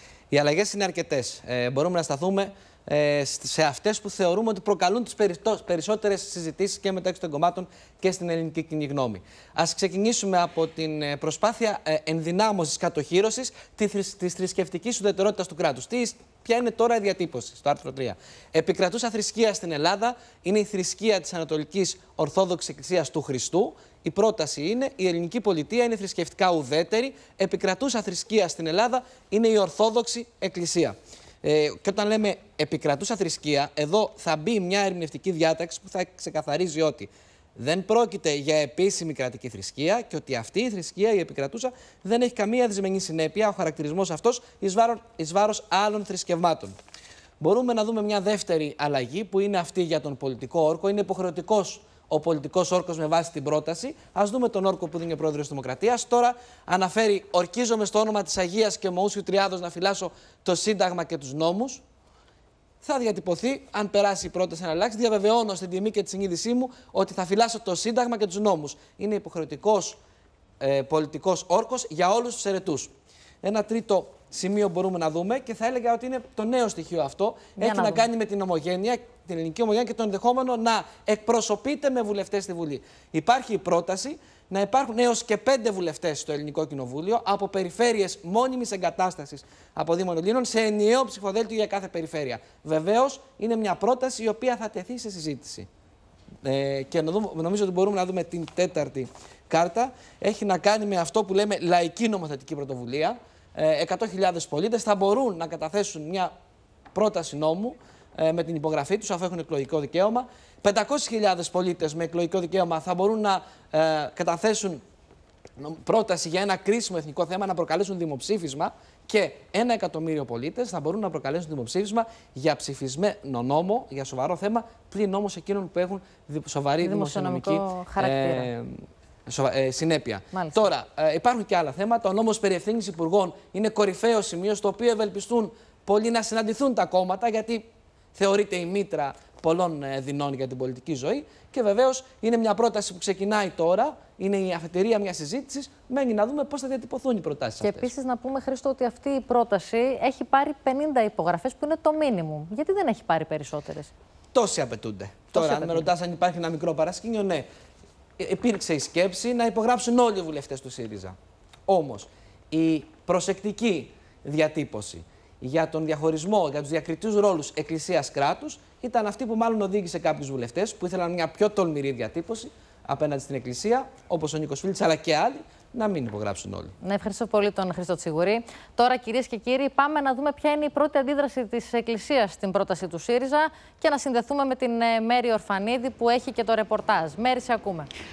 Οι αλλαγές είναι αρκετές. Ε, μπορούμε να σταθούμε ε, σε αυτές που θεωρούμε ότι προκαλούν τις περισσότερες συζητήσεις και μεταξύ των κομμάτων και στην ελληνική κοινή γνώμη. Α ξεκινήσουμε από την ε, προσπάθεια ε, ενδυνάμωσης, κατοχήρωση της θρησκευτικής ουδετερότητας του κράτους. Ποια είναι τώρα η διατύπωση στο άρθρο 3. Επικρατούσα θρησκεία στην Ελλάδα είναι η θρησκεία της Ανατολικής Ορθόδοξης Εκκλησίας του Χριστού. Η πρόταση είναι η ελληνική πολιτεία είναι θρησκευτικά ουδέτερη. Επικρατούσα θρησκεία στην Ελλάδα είναι η Ορθόδοξη Εκκλησία. Ε, και όταν λέμε επικρατούσα θρησκεία, εδώ θα μπει μια ερμηνευτική διάταξη που θα ξεκαθαρίζει ότι δεν πρόκειται για επίσημη κρατική θρησκεία και ότι αυτή η θρησκεία, η επικρατούσα, δεν έχει καμία δυσμενή συνέπεια, ο χαρακτηρισμός αυτός εις βάρος άλλων θρησκευμάτων. Μπορούμε να δούμε μια δεύτερη αλλαγή που είναι αυτή για τον πολιτικό όρκο. Είναι υποχρεωτικός ο πολιτικός όρκος με βάση την πρόταση. Α δούμε τον όρκο που δίνει ο πρόεδρος της Δημοκρατίας. Τώρα αναφέρει: Ορκίζομαι στο όνομα της Αγίας και Μοούσιου Τριάδο να φυλάσω το Σύνταγμα και τους νόμους. Θα διατυπωθεί, αν περάσει η πρόταση να αλλάξει, διαβεβαιώνω στην τιμή και τη συνείδησή μου ότι θα φυλάσω το Σύνταγμα και τους νόμους. Είναι υποχρεωτικός ε, πολιτικός όρκος για όλους τους αιρετούς. Ένα τρίτο σημείο μπορούμε να δούμε και θα έλεγα ότι είναι το νέο στοιχείο αυτό. Έχει να, να κάνει με την ομογένεια, την ελληνική ομογένεια και το ενδεχόμενο να εκπροσωπείται με βουλευτές στη Βουλή. Υπάρχει η πρόταση να υπάρχουν έως και πέντε βουλευτές στο Ελληνικό Κοινοβούλιο από περιφέρειες μόνιμης εγκατάστασης από Δήμων Ελλήνων σε ενιαίο ψηφοδέλτιο για κάθε περιφέρεια. Βεβαίως είναι μια πρόταση η οποία θα τεθεί σε συζήτηση. Ε, και νομίζω ότι μπορούμε να δούμε την τέταρτη κάρτα. Έχει να κάνει με αυτό που λέμε λαϊκή νομοθετική πρωτοβουλία. 100.000 ε, πολίτες θα μπορούν να καταθέσουν μια πρόταση νόμου ε, με την υπογραφή τους αφού έχουν εκλογικό δικαίωμα. 500.000 πολίτες με εκλογικό δικαίωμα θα μπορούν να ε, καταθέσουν πρόταση για ένα κρίσιμο εθνικό θέμα, να προκαλέσουν δημοψήφισμα και ένα εκατομμύριο πολίτες θα μπορούν να προκαλέσουν δημοψήφισμα για ψηφισμένο νόμο, για σοβαρό θέμα, πλην όμως εκείνων που έχουν σοβαρή δημοσιονομική χαρακτήρα ε, συνέπεια. Τώρα, ε, υπάρχουν και άλλα θέματα. Ο νόμος περί ευθύνης υπουργών είναι κορυφαίο σημείο στο οποίο ευελπιστούν πολλοί να συναντηθούν τα κόμματα, γιατί θεωρείται η μήτρα πολλών ε, δεινών για την πολιτική ζωή. Και βεβαίως είναι μια πρόταση που ξεκινάει τώρα, είναι η αφετηρία μιας συζήτησης. Μένει να δούμε πώς θα διατυπωθούν οι προτάσεις Και επίσης να πούμε, Χρήστο, ότι αυτή η πρόταση έχει πάρει 50 υπογραφές, που είναι το μίνιμουμ. Γιατί δεν έχει πάρει περισσότερες; Τόσοι απαιτούνται. Τώρα, αν με ρωτάς αν υπάρχει ένα μικρό παρασκήνιο, ναι υπήρξε η σκέψη να υπογράψουν όλοι οι βουλευτές του ΣΥΡΙΖΑ. Όμως η προσεκτική διατύπωση για τον διαχωρισμό, για τους διακριτούς ρόλους Εκκλησία-κράτου ήταν αυτή που μάλλον οδήγησε κάποιους βουλευτές που ήθελαν μια πιο τολμηρή διατύπωση απέναντι στην Εκκλησία, όπως ο Νίκος Φίλτς αλλά και άλλοι, να μην υπογράψουν όλοι. Να ευχαριστώ πολύ τον Χρήστο Τσιγουρή. Τώρα, κυρίες και κύριοι, πάμε να δούμε ποια είναι η πρώτη αντίδραση της Εκκλησίας στην πρόταση του ΣΥΡΙΖΑ και να συνδεθούμε με την ε, Μέρη Ορφανίδη που έχει και το ρεπορτάζ. Μέρη, σε ακούμε.